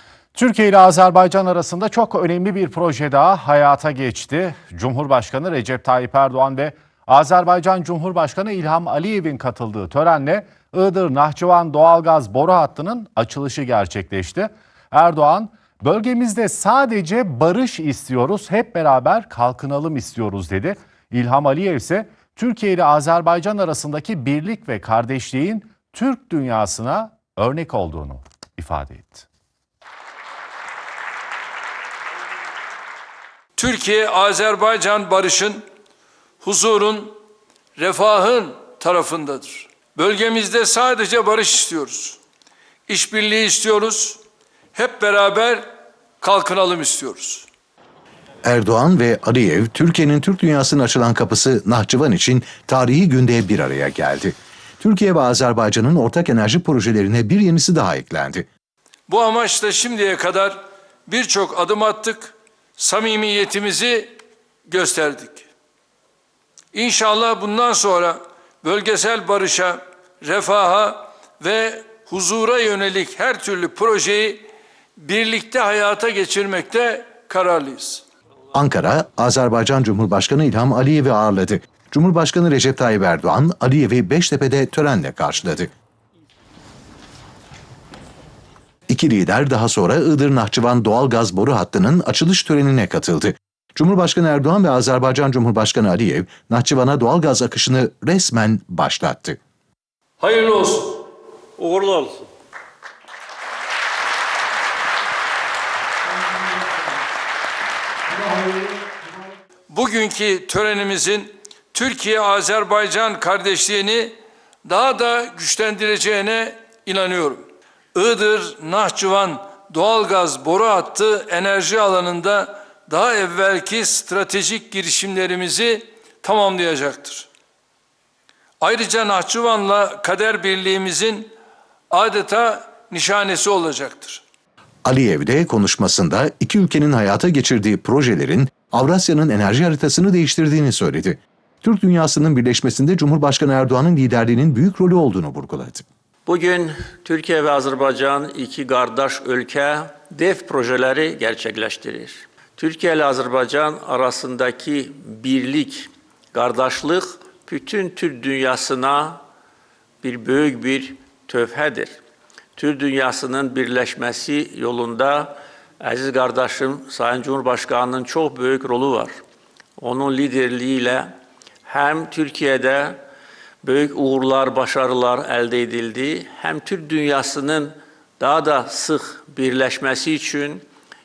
Türkiye ile Azerbaycan arasında çok önemli bir proje daha hayata geçti. Cumhurbaşkanı Recep Tayyip Erdoğan ve Azerbaycan Cumhurbaşkanı İlham Aliyev'in katıldığı törenle Iğdır Nahçıvan doğalgaz boru hattının açılışı gerçekleşti. Erdoğan, bölgemizde sadece barış istiyoruz, hep beraber kalkınalım istiyoruz dedi. İlham Aliyev ise Türkiye ile Azerbaycan arasındaki birlik ve kardeşliğin Türk dünyasına örnek olduğunu ifade etti. Türkiye-Azerbaycan barışın, huzurun, refahın tarafındadır. Bölgemizde sadece barış istiyoruz. İşbirliği istiyoruz. Hep beraber kalkınalım istiyoruz. Erdoğan ve Aliyev, Türkiye'nin Türk dünyasına açılan kapısı Nahçıvan için tarihi günde bir araya geldi. Türkiye ve Azerbaycan'ın ortak enerji projelerine bir yenisi daha eklendi. Bu amaçla şimdiye kadar birçok adım attık, samimiyetimizi gösterdik. İnşallah bundan sonra bölgesel barışa, refaha ve huzura yönelik her türlü projeyi birlikte hayata geçirmekte kararlıyız. Ankara, Azerbaycan Cumhurbaşkanı İlham Aliyev'i ağırladı. Cumhurbaşkanı Recep Tayyip Erdoğan, Aliyev'i Beştepe'de törenle karşıladı. İki lider daha sonra Iğdır Nahçıvan doğalgaz boru hattının açılış törenine katıldı. Cumhurbaşkanı Erdoğan ve Azerbaycan Cumhurbaşkanı Aliyev, Nahçıvan'a doğalgaz akışını resmen başlattı. Hayırlı olsun. Uğurlu olsun. Bugünkü törenimizin Türkiye-Azerbaycan kardeşliğini daha da güçlendireceğine inanıyorum. Iğdır, Nahçıvan doğalgaz boru hattı enerji alanında daha evvelki stratejik girişimlerimizi tamamlayacaktır. Ayrıca Nahçıvan'la kader birliğimizin adeta nişanesi olacaktır. Aliyev de konuşmasında iki ülkenin hayata geçirdiği projelerin Avrasya'nın enerji haritasını değiştirdiğini söyledi. Türk dünyasının birleşmesinde Cumhurbaşkanı Erdoğan'ın liderliğinin büyük rolü olduğunu vurguladı. Bugün Türkiye ve Azerbaycan iki kardeş ülke dev projeleri gerçekleştirir. Türkiye ile Azerbaycan arasındaki birlik, kardeşlik bütün Türk dünyasına bir büyük bir töhfədir. Türk dünyasının birleşmesi yolunda aziz kardeşim Sayın Cumhurbaşkanı'nın çok büyük rolü var. Onun liderliğiyle hem Türkiye'de büyük uğurlar, başarılar elde edildi, hem Türk dünyasının daha da sık birleşmesi için